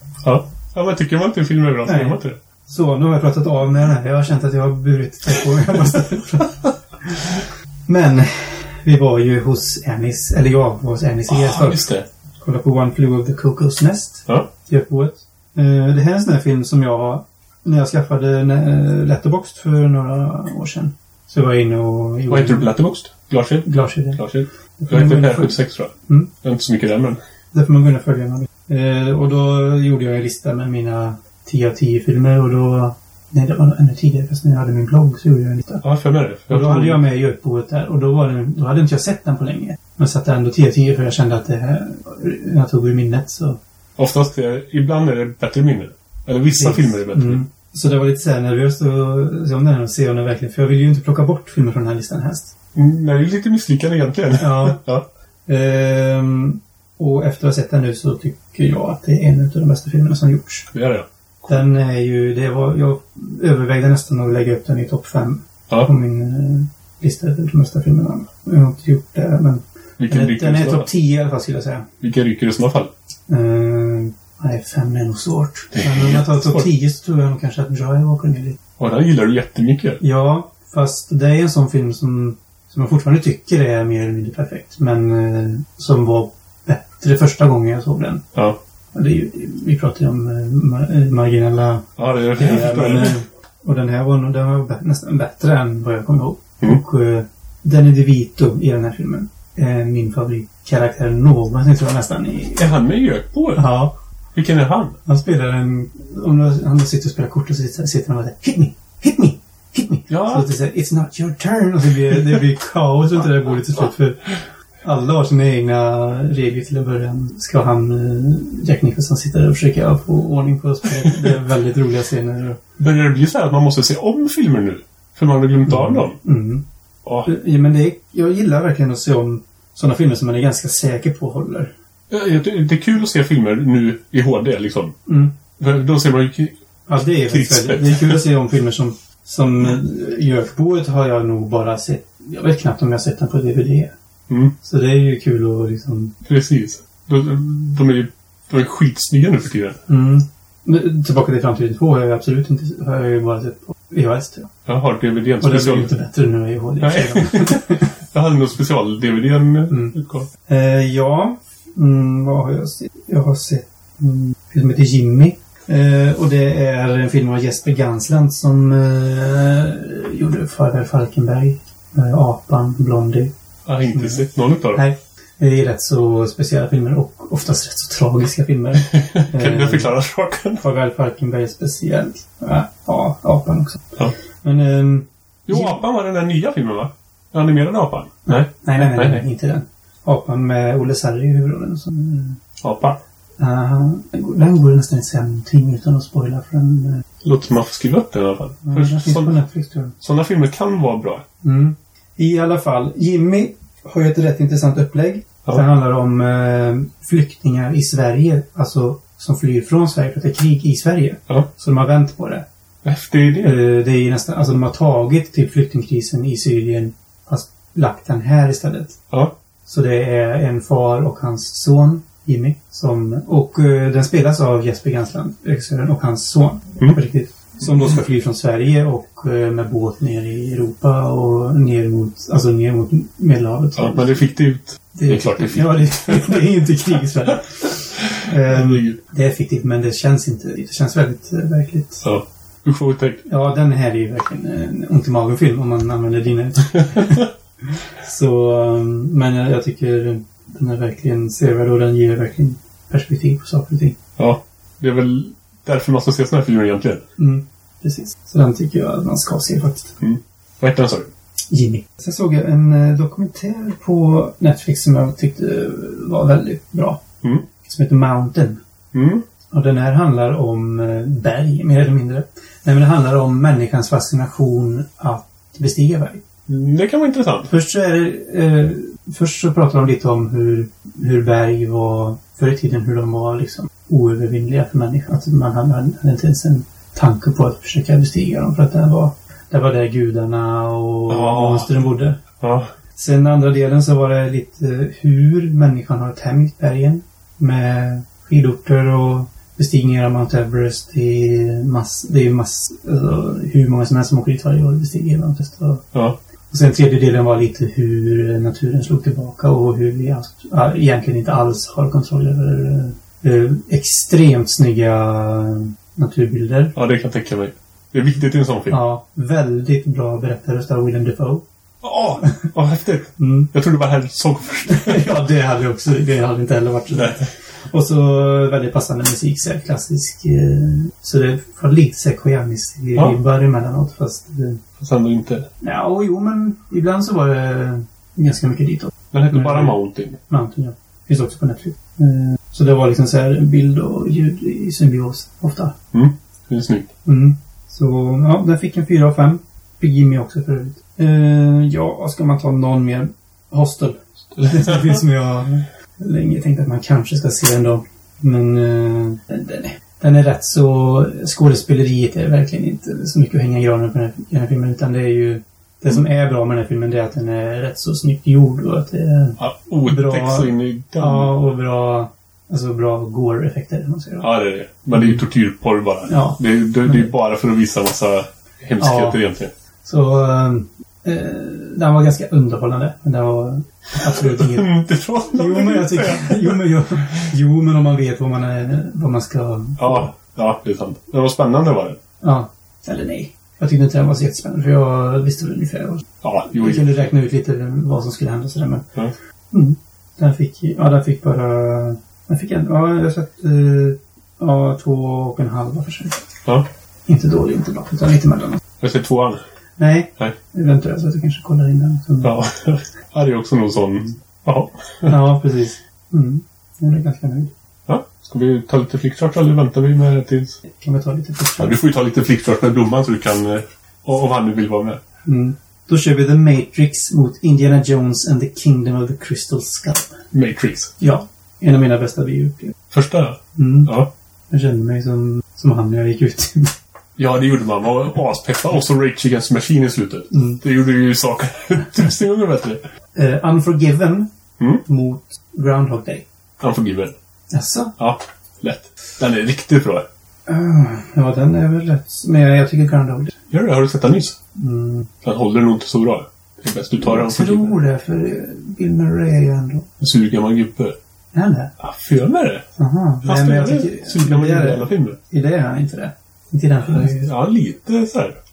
Ja. ja, men tycker man inte filmen är bra så Nej. gör man inte det. Så, nu har jag pratat av med den här. Jag har känt att jag har burit det på mig. Jag måste- Men, vi var ju hos Anis, eller jag var hos Anis i Ja, Gästorp. Ah, just det. Kolla på One Flew of the Cuckoo's Nest. Ja. Gökboet. Eh, Det här är en sån här film som jag, när jag skaffade eh, Letterboxd för några år sedan. Så var jag inne och Vad heter du på Letterboxd? Glashed? Glashyden. Glashed? Därför Jag man heter går in Per och följ- 76 tror jag. Mm. Jag är inte så mycket där men... där får man gå in och följa mig. Eh, och då gjorde jag en lista med mina 10 av 10 filmer och då... Nej, det var ännu tidigare. Fast när jag hade min blogg så gjorde jag en lista. Ja, för mig är det. Och då tror- hade jag med Gökboet där och då, var den, då hade inte jag sett den på länge. Men satte ändå 10 av 10 för jag kände att det här, jag tog ur minnet så... Oftast är, ibland är det bättre minne. Eller vissa filmer är bättre. Mm. Så det var lite så här nervöst att se om den här och se om den verkligen... För jag vill ju inte plocka bort filmer från den här listan helst. Mm, Nej, det är lite misslyckande egentligen. Ja. ja. Ehm, och efter att ha sett den nu så tycker jag att det är en av de bästa filmerna som gjorts. Det är det. Den är ju... Det var, jag övervägde nästan att lägga upp den i topp 5 på Ja. min eh, lista över de bästa filmerna. Jag har inte gjort det, men... Vilken Den, ryker den i är sådana topp fall? 10 i alla fall, skulle jag säga. Vilken ryker i sådana fall? Ehm, nej, 5 är nog svårt. Men om jag tar topp jättesvårt. 10 så tror jag nog kanske att Drive åker ner lite. Och den gillar du jättemycket. Ja, fast det är en sån film som, som jag fortfarande tycker är mer eller mindre perfekt. Men eh, som var bättre första gången jag såg den. Ja. Ja, Det är ju, vi pratar ju om eh, ma- eh, marginella... Ja, det är grejer, men, det. eh, och den här var, nog- den var bä- nästan bättre än vad jag kommer ihåg. Mm. Och eh, Danny DeVito i den här filmen. är min favoritkaraktär någonsin tror jag nästan. I, Är han med i Jökbo? ja, Vilken är han? han spelar en... Om du- han sitter och spelar kort och så sitter sitter han och säger Hit me! Hit me! Hit me! Så Ja. att det säger It's not your turn. Och så blir det, det blir kaos runt det där bordet till slut. För alla har sina egna regler till en början. Ska han, eh, Jack Nicholson, sitta där och försöka få ordning på spelet. Det är väldigt roliga scener. Börjar det bli så här att man måste se om filmer nu? För man har glömt av dem? Mm. Ja. Ja, men det, är- jag gillar verkligen att se om sådana filmer som man är ganska säker på håller. Jag tycker Det är kul att se filmer nu i HD liksom. Mm. För Då ser man ju... Ja, Alltså, det är faktiskt Krispigt. väldigt, Det är kul att se om filmer som, som eh, Jökboet har jag nog bara sett. Jag vet knappt om jag har sett den på DVD. Mm, Så det är ju kul att liksom precis. De, de är ju de är skitsnygga nu för tiden. Mm. Nu, Tillbaka till framtiden 2 har jag ju absolut inte, har jag ju bara sett på VHS tror jag. Jag har DVDn Och det blir ju inte special. bättre nu i HD. Nej. Jag hade nog special-DVDn Mm. utgåva. Eh, ja, mm, vad har jag sett? Jag har sett mm, film heter Jimmy. Eh, och det är en film av Jesper Gansland som eh, gjorde Farväl Falkenberg, eh, Apan, Blondie. Jag har inte Mm. sett någon utav dem. Nej. i rätt så speciella filmer och oftast rätt så tragiska filmer. Kan du Eh, förklara saken? Farväl Falkenberg speciellt. Ja, ja, apan också. Ja. Men... ehm, Jo, apan var den där nya filmen va? Den animerade apan? Nej. nej, nej, nej, Nej, nej, nej. inte den. Apan med Olle Sarri i huvudrollen. som, eh, Apa. ah, den går- den går nästan inte att säga någonting utan att spoila för den... eh, Låter som man får skriva upp den i alla fall. Den För finns på sån, Netflix tror jag. sådana filmer kan vara bra. Mm. I alla fall, Jimmy har ju ett rätt intressant upplägg. Ja. Det handlar om eh, flyktingar i Sverige, alltså som flyr från Sverige för att det är krig i Sverige. Ja. Så de har vänt på det. Häftig idé. Eh, det är ju nästan, alltså de har tagit till flyktingkrisen i Syrien fast lagt den här istället. Ja. Så det är en far och hans son, Jimmy, som, och eh, den spelas av Jesper Gansland, regissören, och hans son. Mm. På riktigt. Som då ska fly från Sverige och eh, med båt ner i Europa och ner mot, alltså ner mot Medelhavet. ja. Men det fick det ut. det är klart det är Ja, det, det är ju inte krig i Sverige. Ehm, Herregud. det är fiktivt, men det känns inte. Det känns väldigt eh, verkligt. Ja. Usch vad otäckt. Ja, den här är ju verkligen en ont i magen-film om man använder dina uttryck. Så, um, men jag, jag tycker den är verkligen sevärd och den ger verkligen perspektiv på saker och ting. Ja. Det är väl därför man ska se såna här filmer egentligen. Mm, precis. Så den tycker jag att man ska se faktiskt. Vad hette den sa du? Jimmy. Sen såg jag en eh, dokumentär på Netflix som jag tyckte var väldigt bra. Mm. Som heter Mountain. Mm. Och den här handlar om eh, berg, mer eller mindre. Nej, men det handlar om människans fascination att bestiga berg. Det kan vara intressant. Först så, är det, eh, först så pratar de lite om hur, hur berg var förr i tiden, hur de var liksom oövervinnliga för människan. Att man hade, hade inte ens en tanke på att försöka bestiga dem för att det var, det var där gudarna och Ja. monstren bodde. Ja. Sen andra delen så var det lite hur människan har tämjt bergen med skidorter och bestigningar av Mount Everest. Det är, mass, det är mass, alltså, hur många som helst som åker dit varje år och bestiger Mount Everest. Och Ja. och sen tredje delen var lite hur naturen slog tillbaka och hur vi alls- ja, egentligen inte alls har kontroll över eh, extremt snygga naturbilder. ja, det kan jag tänka mig. Det är viktigt i en sån film. Ja, väldigt bra berättarröst av Willem Dafoe. Ja. vad häftigt. Mm. Jag trodde det var här såg först. ja, det hade också, det hade inte heller varit så Nej. Och så väldigt passande musik, så här klassisk. eh, Så det var lite så här Koyanis-vibbar emellanåt fast... eh, Fast ändå inte. Ja, jo men ibland så var det ganska mycket ditåt. Den hette Nej. bara Mountain. Mountain, ja. Finns också på Netflix. Eh, Så det var liksom så här bild och ljud i symbios ofta. Det är snyggt. Mm. Så ja, den fick en 4 av 5. Fick Jimmy också för övrigt. Eh, ja, ska man ta någon mer? Hostel. Det är en film som jag länge tänkt att man kanske ska se en dag. Men eh, den, den, är, den är rätt så... Skådespeleriet är verkligen inte så mycket att hänga i granen på den här, den här filmen. Utan det är ju... Det som är bra med den här filmen det är att den är rätt så snyggt gjord och att det är... Ja, otäckt Bra. så in i den. Ja, och bra, alltså bra gore-effekter. om man säger. Mm. Ja, det är det. Men det är ju tortyrporr bara. Ja. Det, är- det, det är bara för att visa massa hemskheter Ja. egentligen. Så ehm, eh, den var ganska underhållande. Men den var absolut inget... Inte från Jo men, jag tycker, jo, men jag, jo, men om man vet vad man, är, vad man ska... Ja, ja, det är sant. Det var spännande var det. Ja. Eller nej. Jag tyckte inte den var så jättespännande, för jag visste väl ungefär vad... Ja, jo, Jag jo. kunde räkna ut lite vad som skulle hända och sådär, men... Ja. Mm. Den fick... Ja, den fick bara... Den fick en... Ja, jag satt... Eh, ja, två och en halva för sig. ja. Inte dålig, inte bra, utan lite mellan. Jag ser tvåan. Nej. Nej. Eventuellt att jag kanske kollar in den. Så- Ja. Det är ju också någon sån... Ja. ja, precis. Mm. Jag är ganska nöjd. ja. Ska vi ta lite flickchart eller väntar vi med tills... Kan vi ta lite Ja, första? du får ju ta lite flickchart med blomman så du kan... eh, Om han nu vill vara med. Mm. Då kör vi The Matrix mot Indiana Jones and the Kingdom of the Crystal Skull. Matrix. Ja, en av mina bästa bioupplevningar. Första? Mm. Ja. Jag kände mig som, som han när jag gick ut. Ja, det gjorde man. Man var aspeppad. Och så Rage Against the Machine i slutet. Mm. Det gjorde ju saker tusen gånger bättre. Eh, Unforgiven Mm. mot Groundhog Day. Unforgiven. Jaså? Ja, lätt. Den är riktigt bra. Ah, ja, den är väl rätt. Men jag, jag tycker Groundhog Day. Gör det? Har du sett den nyss? Mm. Den håller nog inte så bra. Det är bäst du tar den Jag för gubben. tror det, för eh, Bill Murray är ju ändå... En sur gammal gubbe. Är han det? Ja, för jag med det. Jaha. Nej, Fast men Nej, jag det tycker... är sur gammal det är gubbe i det. alla filmer. I det är han inte det. Inte i den filmen. Ja, lite så här.